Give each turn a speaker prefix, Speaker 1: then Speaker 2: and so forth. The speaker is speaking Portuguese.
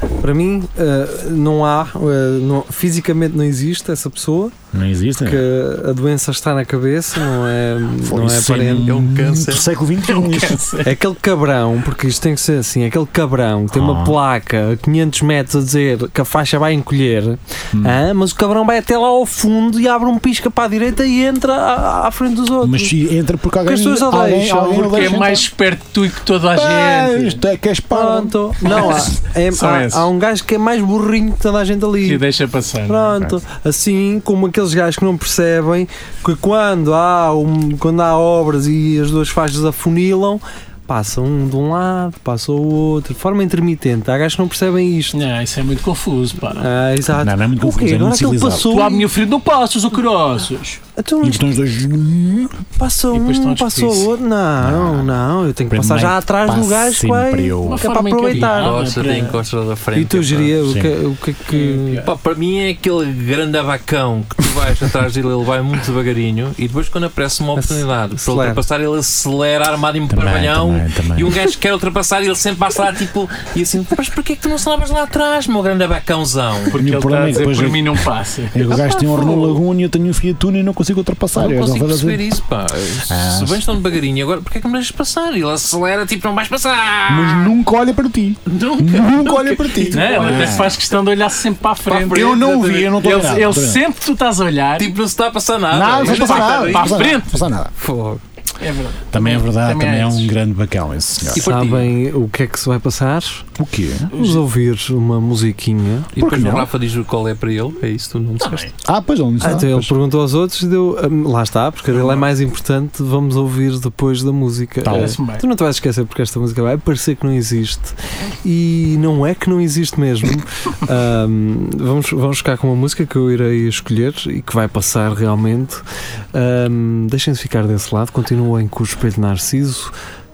Speaker 1: Para mim, eh, não há, eh, não- fisicamente não existe essa pessoa,
Speaker 2: Não existe.
Speaker 1: que a doença está na cabeça, não é, não é
Speaker 2: Isso
Speaker 1: aparente.
Speaker 3: é um câncer.
Speaker 2: Do século XXI.
Speaker 4: um
Speaker 2: isto.
Speaker 1: É Aquele cabrão, porque isto tem que ser assim, é aquele cabrão que tem uma
Speaker 2: Ah.
Speaker 1: placa a 500 metros a dizer que a faixa vai encolher, ah, mas o cabrão vai até lá ao fundo e abre um pisca para a direita e entra à, à frente dos outros.
Speaker 2: Mas se entra porque alguém.
Speaker 1: as pessoas o
Speaker 2: alguém,
Speaker 1: deixam,
Speaker 2: alguém o
Speaker 4: Porque é
Speaker 2: deixa
Speaker 4: mais esperto de tu e que toda a
Speaker 2: entrar. Pá,
Speaker 4: gente.
Speaker 2: Isto é que és parvo.
Speaker 1: Pronto, não, há, é-
Speaker 4: São
Speaker 1: há-
Speaker 4: esses.
Speaker 1: há um gajo que é mais burrinho que toda a gente ali.
Speaker 4: Que deixa passar. não é?
Speaker 1: Pronto, assim como aqueles gajos que não percebem que quando há, um- quando há obras e as duas faixas afunilam, passa um de um lado, passa o outro, de forma intermitente. Há gajos que não percebem isto.
Speaker 4: Não, isso é muito confuso, pá.
Speaker 1: Ah, exato.
Speaker 2: Não, não é muito
Speaker 1: O
Speaker 2: confuso, é
Speaker 1: quê? Agora
Speaker 2: muito
Speaker 1: que ele
Speaker 2: civilizado.
Speaker 1: passou.
Speaker 4: Tu à minha frente não passas, o caroças.
Speaker 1: Então,
Speaker 2: E estão os dois.
Speaker 1: passou
Speaker 4: E depois estão
Speaker 1: um,
Speaker 4: a discutir
Speaker 1: passou
Speaker 4: isso.
Speaker 1: outro. Não,
Speaker 2: Ah.
Speaker 1: não, eu tenho que
Speaker 2: Primeiro
Speaker 1: passar já atrás do
Speaker 2: passa
Speaker 1: gajo que vai.
Speaker 2: sempre eu.
Speaker 1: que
Speaker 4: Uma
Speaker 1: é para
Speaker 4: forma
Speaker 1: aproveitar.
Speaker 4: encadeada
Speaker 3: Encosta,
Speaker 4: para-
Speaker 3: de encosta da frente. é
Speaker 1: E tu
Speaker 3: pá.
Speaker 1: geria o que
Speaker 2: Sim.
Speaker 1: o que é que.
Speaker 3: Pá, para mim é aquele grande abacão que tu vais atrás dele, ele vai muito devagarinho e depois quando aparece uma oportunidade para
Speaker 1: Acelera.
Speaker 3: ultrapassar, ele acelera armado em
Speaker 2: Também,
Speaker 3: parvalhão
Speaker 2: também, também.
Speaker 3: e um gajo quer ultrapassar e ele sempre passa lá tipo e assim, mas porquê é que tu não salavas lá atrás, meu grande abacãozão?
Speaker 4: Porque
Speaker 2: E o
Speaker 4: ele está
Speaker 2: problema
Speaker 4: a
Speaker 2: é que
Speaker 4: dizer,
Speaker 2: depois
Speaker 4: por
Speaker 2: eu-
Speaker 4: mim não passa.
Speaker 2: É que o gajo tem um
Speaker 3: Ah,
Speaker 2: Renault
Speaker 3: pô.
Speaker 2: Laguna e eu tenho um Fiat Uno e não consigo ultrapassar.
Speaker 3: não
Speaker 2: Eu
Speaker 3: consigo
Speaker 2: vou fazer- assim. Ah.
Speaker 3: perceber isso, pá. Se bem estão devagarinho, agora porquê é que me deixas passar? Ele acelera, tipo, não vais passar!
Speaker 2: Mas nunca olha para ti.
Speaker 3: nunca!
Speaker 2: Nunca olha para ti.
Speaker 4: Não, ele até
Speaker 2: Ah.
Speaker 4: Né? faz questão de olhar sempre É. para a frente.
Speaker 3: frente,
Speaker 2: Eu não o vi, eu não estou a
Speaker 4: Ele,
Speaker 2: olhar.
Speaker 4: ele
Speaker 2: Estou a olhar.
Speaker 4: sempre que tu estás a olhar.
Speaker 3: Tipo, não se está a passar nada.
Speaker 2: Nada, não
Speaker 3: Ele
Speaker 2: passa
Speaker 3: vai
Speaker 2: nada.
Speaker 3: para
Speaker 2: não
Speaker 4: para
Speaker 3: aí.
Speaker 2: passa
Speaker 4: frente.
Speaker 2: nada, não passa nada.
Speaker 1: Fogo.
Speaker 4: É verdade.
Speaker 2: Também é verdade,
Speaker 4: Também
Speaker 2: também, é
Speaker 4: há
Speaker 2: um
Speaker 4: esses.
Speaker 2: grande bacão esse senhor.
Speaker 3: E por ti?
Speaker 1: Sabem o que é que se vai passar?
Speaker 2: O quê?
Speaker 1: Vamos ouvir uma musiquinha.
Speaker 3: E depois
Speaker 2: que
Speaker 3: o
Speaker 2: não?
Speaker 3: Rafa diz o qual é para ele, é isso, tu não disseste.
Speaker 2: Ah, pois não, não
Speaker 1: Ah,
Speaker 2: está.
Speaker 1: então ele
Speaker 2: Pois.
Speaker 1: perguntou aos outros e deu. hum, lá está, porque ele é mais importante. Vamos ouvir depois da música.
Speaker 2: Tá bom.
Speaker 1: Eh,
Speaker 4: Parece-me bem.
Speaker 1: tu não te vais esquecer porque esta música vai parecer que não existe e não é que não existe mesmo. Ahm, vamos, vamos ficar com uma música que eu irei escolher e que vai passar realmente. Ahm, Deixem-se ficar desse lado, continuem com o Espelho Narciso.